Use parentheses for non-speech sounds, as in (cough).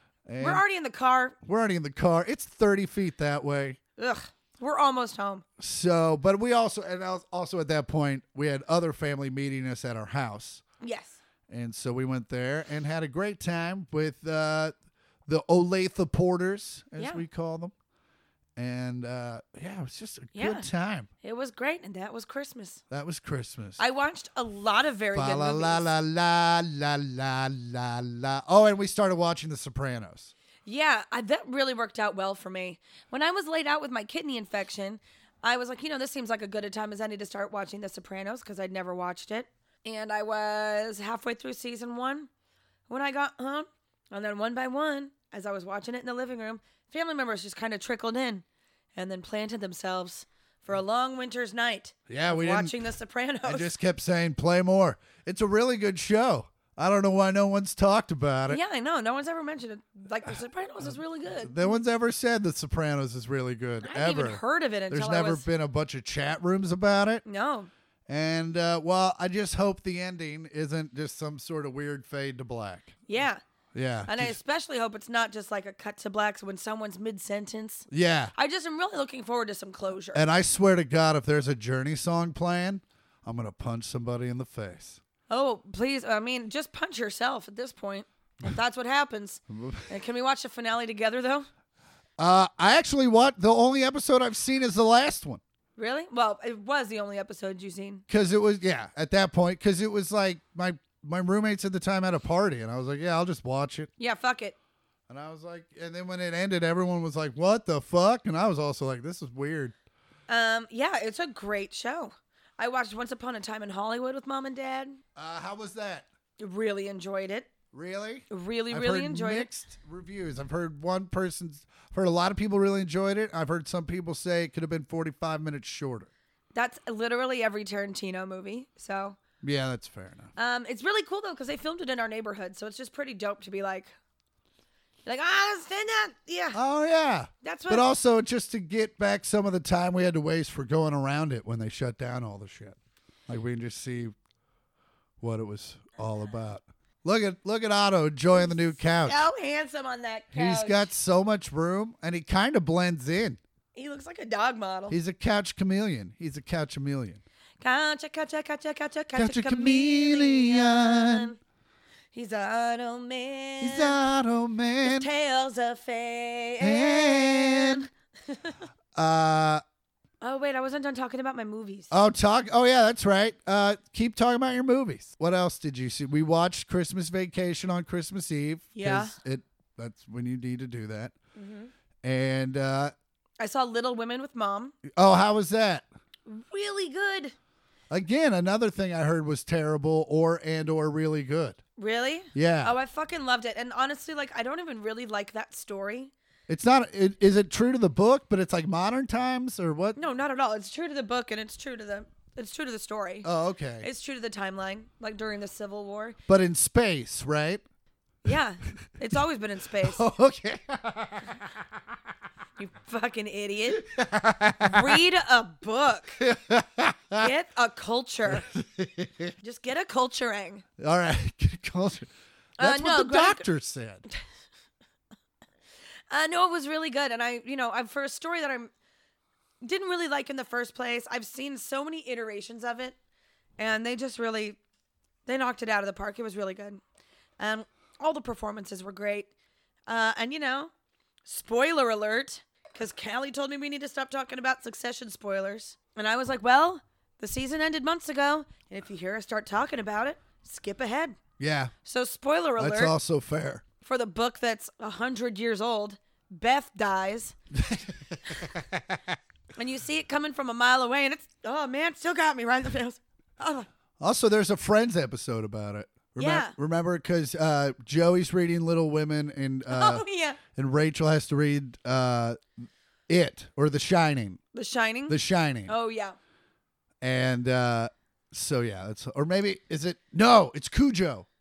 And We're already in the car. we're already in the car. It's 30 feet that way. Ugh. We're almost home. So, but we also, and al- also at that point, we had other family meeting us at our house. Yes. And so we went there and had a great time with uh, the Olathe Porters, as Yeah. we call them. And uh, yeah, it was just a Yeah. good time. It was great, and that was Christmas. That was Christmas. I watched a lot of very Ba good la movies. la la la la la la la. Oh, and we started watching The Sopranos. Yeah, I, that really worked out well for me. When I was laid out with my kidney infection, I was like, you know, this seems like a good a time as any to start watching The Sopranos because I'd never watched it. And I was halfway through season one when I got home. And then one by one, as I was watching it in the living room, family members just kind of trickled in and then planted themselves for a long winter's night Yeah, we didn't. watching The Sopranos. I just kept saying, play more. It's a really good show. I don't know why no one's talked about (laughs) it. yeah, I know. No one's ever mentioned it. Like, The Sopranos is really good. No one's ever said The Sopranos is really good. I ever. haven't even heard of it until There's I never was. been a bunch of chat rooms about it. no, And uh, well, I just hope the ending isn't just some sort of weird fade to black. yeah. Yeah. And I just- especially hope it's not just like a cut to blacks when someone's mid sentence. yeah. I just am really looking forward to some closure. And I swear to God, if there's a Journey song playing, I'm gonna punch somebody in the face. oh, please. I mean, just punch yourself at this point. (laughs) If that's what happens. and can we watch the finale together, though? Uh, I actually watched the only episode I've seen is the last one Really? Well, it was the only episode you've seen. because it was yeah at that point because it was like my my roommates at the time had a party and I was like yeah I'll just watch it Yeah, fuck it. and I was like and then when it ended everyone was like what the fuck and I was also like this is weird Um, yeah, it's a great show. I watched Once Upon a Time in Hollywood with mom and dad. uh, how was that Really enjoyed it. really Really, I've really heard enjoyed it. mixed reviews. I've heard one person's I've heard a lot of people really enjoyed it. I've heard some people say it could have been 45 minutes shorter. That's literally every Tarantino movie. So Yeah, that's fair enough. Um, it's really cool though because they filmed it in our neighborhood, so it's just pretty dope to be like, like ah, let's film that. Yeah, Oh yeah. that's what. But also just to get back some of the time we had to waste for going around it when they shut down all the shit. Like we can just see what it was all about. Look at look at Otto enjoying the new couch. so handsome on that couch. He's got so much room and he kind of blends in. He looks like a dog model. He's a couch chameleon. He's a couch chameleon. Couch, couch, couch, couch, couch, couch, Couch a a chameleon. chameleon. He's an old man. He's Otto man. His tail's a fan. (laughs) And uh Oh wait, I wasn't done talking about my movies. oh talk oh yeah that's right uh keep talking about your movies what else did you see we watched christmas vacation on christmas eve 'cause Yeah. it that's when you need to do that Mm-hmm. and uh I saw Little Women with Mom. oh how was that Really good. again another thing i heard was terrible or and or really good Really? yeah Oh, I fucking loved it. And honestly, like I don't even really like that story. it's not it, is it true to the book but it's like modern times or what No, not at all. It's true to the book and it's true to the it's true to the story. oh okay It's true to the timeline, like during the Civil War. but in space right (laughs) Yeah. it's always been in space. oh, okay (laughs) You fucking idiot. Read a book. Get a culture. Just get a culturing. all right (laughs) culture Uh, that's no, what the Greg- doctor said (laughs) Uh, no, it was really good, and I, you know, I, for a story that I am didn't really like in the first place, I've seen so many iterations of it, and they just really, they knocked it out of the park. It was really good. Um, all the performances were great, uh, and you know, spoiler alert, because Callie told me we need to stop talking about Succession spoilers, and I was like, well, the season ended months ago, and if you hear us start talking about it, skip ahead. yeah So spoiler alert That's also fair. for the book that's a 100 years old, Beth (laughs) dies. and you see it coming from a mile away, and it's, (laughs) oh man, still got me right in the face. Oh, Also, there's a Friends episode about it. Remem- Yeah. Remember, because uh, Joey's reading Little Women and uh, (laughs) oh yeah, and Rachel has to read uh, it or The Shining. The Shining. The Shining. Mm-hmm. oh yeah. And uh, so yeah, it's or maybe is it no? It's Cujo.